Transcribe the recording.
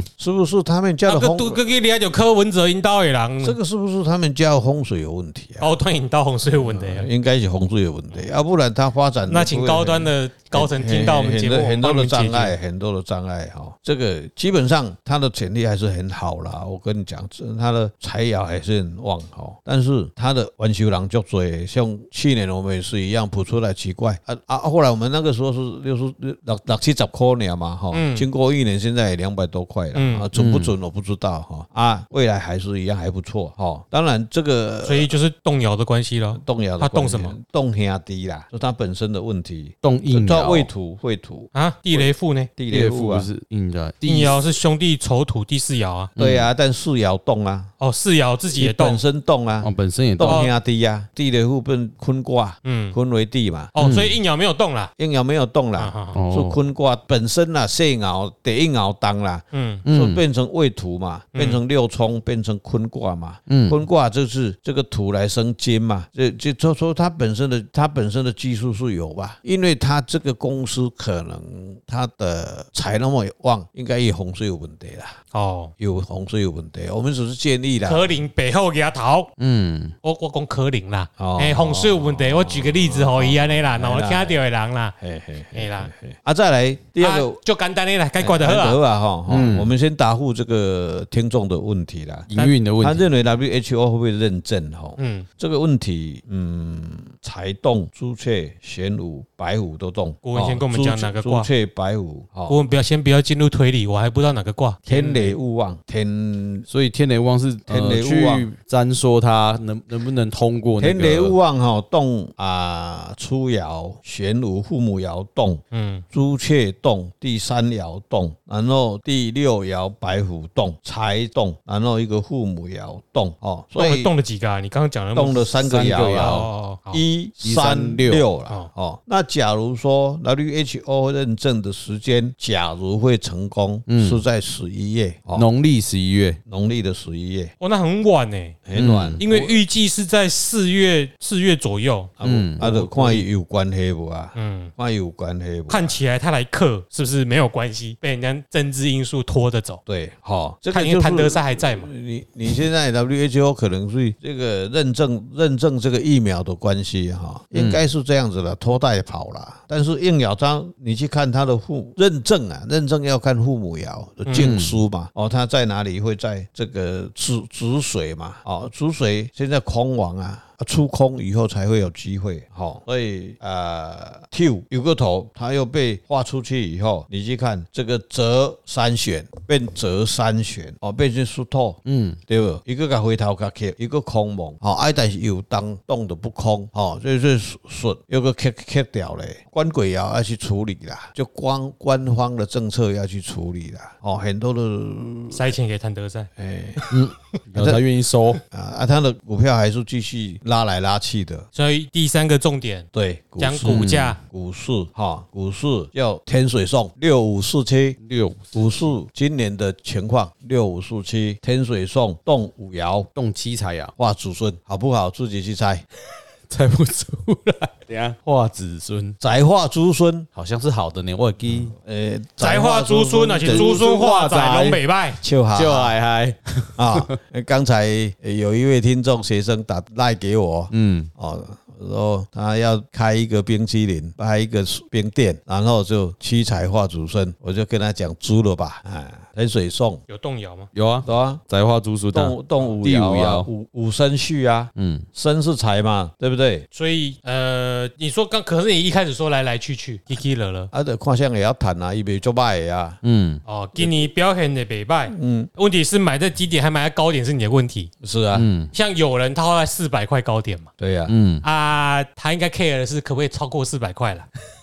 是不是他们家啊的个都嗯风？个个你就柯文哲引导的人，这个是不是他们家的风水有问题啊？高端引导洪水稳的呀。应该是风水有问题，要不然他发展那请高端的的高层听到我们节目，嗯很多帮我的们解决障碍，很多的障碍哈。这个基本上他的潜力还是很好啦，我跟你讲，他的财爻还是很旺哈。但是他的完球郎就追，像去年我们也是一样补出来奇怪啊啊！后来我们那个时候是六十六六七十块年嘛哈，经过一年现在也两百多块了啊，准不准我不知道哈啊，未来还是一样还不错哈。当然这个所以就是动摇的关系了。动摇的他动关什键么？动压低啦，就它本身的问题。动疫它苗，未土会土，啊，地雷富呢？地业雷户务不啊，是硬的，地爻是兄弟丑土第四爻啊，对啊，但四爻动啊，哦，四爻自己也本动，身动啊哦，，本身也动哦动压低啊，地雷户变坤卦，嗯，坤为地嘛，哦，所以应爻没有动啦，应爻没有动啊啦，哈哈，是哦，坤卦本身啦，岁爻得一爻当啦，嗯，就变成未土嘛，变成六冲，变成坤卦嘛。坤卦就是这个土来生金嘛，这这就说它本身的它本身的技术是有吧，因为它这个公司可能它的财那么旺，应该也洪水有问题啦，哦，有洪水有问题，我们只是建议啦。柯林背后给他逃，嗯，我我讲柯林啦，哦哎，洪水有问题，我举个例子吼，伊安尼啦，那我哎听啦到的人啦，嘿嘿哎啦，啊，再来第二个哎啊。就简单的啦，该管的好很啊，好啊哈，哈嗯我们先答复这个听众的问题啦。营运的他问题，认为 WHO 会不会认证？哈，嗯，这个问题，嗯，财动、朱雀、玄武、白虎都动。国文先跟我们讲哪个卦哦朱雀、朱雀白虎，我哦，们不要先不要进入推理，我还不知道哪个卦，天雷勿忘，天所以天雷汪是天呃雷去屋啊占说它能能不能通过那天个雷勿忘哈，动啊，初爻、玄武、父母爻动，嗯，朱雀动，第三爻动，然后第六爻白虎动，财动，然后一个父母爻动，哦，所动了以动了几个啊？你刚刚讲了动了三个三个爻哦啦。爻哦，哦好一三三六六了哦哦。那假如说 WHO 认证的时间，假如会成功，是在十一月哦，农历十一月，农历的十一月，哦，那很晚呢，很晚，嗯因为预计是在四月四月左右。啊不，啊，就看伊有关系不啊？嗯，看伊有关系不？看起来他来克是不是没有关系？被人家政治因素拖着走。对，好，这个看因就为谭德是。赛还在嘛？你你现在 WHO 可能是这个认证认证这个疫苗的关系哈，应该是这样子的，拖带跑啦。但是硬咬它，你去看它的父认证啊，认证要看父母爻的证书嘛，哦，它在哪里会在这个止止水嘛，哦，止水现在空亡啊。啊出空以后才会有机会。好，所以呃，Q 有个头，它又被划出去以后，你去看这个折三选变折三选哦，变成疏透，嗯，对不？一个甲回头甲克，一个空蒙，好、哦，哎，但是有当动的不空，哦，所以是损又个克克掉嘞，官鬼也要去处理啦，就官官方的政策要去处理啦，哦，很多的嗯塞钱给谭德赛，然后他愿意收，啊啊，它的股票还是继续拉来拉去的，所以第三个重点对，股讲市股价，股市哈，股市要天水送六五四七六股市今年的情况，六五四七天水送动五爻动七财爻，画子孙好不好？自己去猜，猜不出来。等下画子孙宅化诸孙，好像是好的呢，我记呃，宅化诸孙啊，是对诸孙化对宅龙北拜，就嗯好就嗨嗨，啊。 刚才有一位听众学生打赖给我，嗯，哦，然后他要开一个冰淇淋，开一个冰店，然后就七彩化祖孙，我就跟他讲租了吧，哎，天水送，有动摇吗？有啊，对啊。宅化诸书的动动五第五爻啊，爻五五生序啊，嗯，生是财嘛，对不对？所以呃，你说刚，可是你一开始说来来去去，K K 了了。啊，得看相也要谈啊，伊袂做歹的啊，嗯，哦，今年表现的北拜，嗯，问题是买在低点还买在高点是你的问题。是啊，嗯像有人他花在四百块高点嘛，对呀，啊，他应该 care 的是可不可以超过四百块了，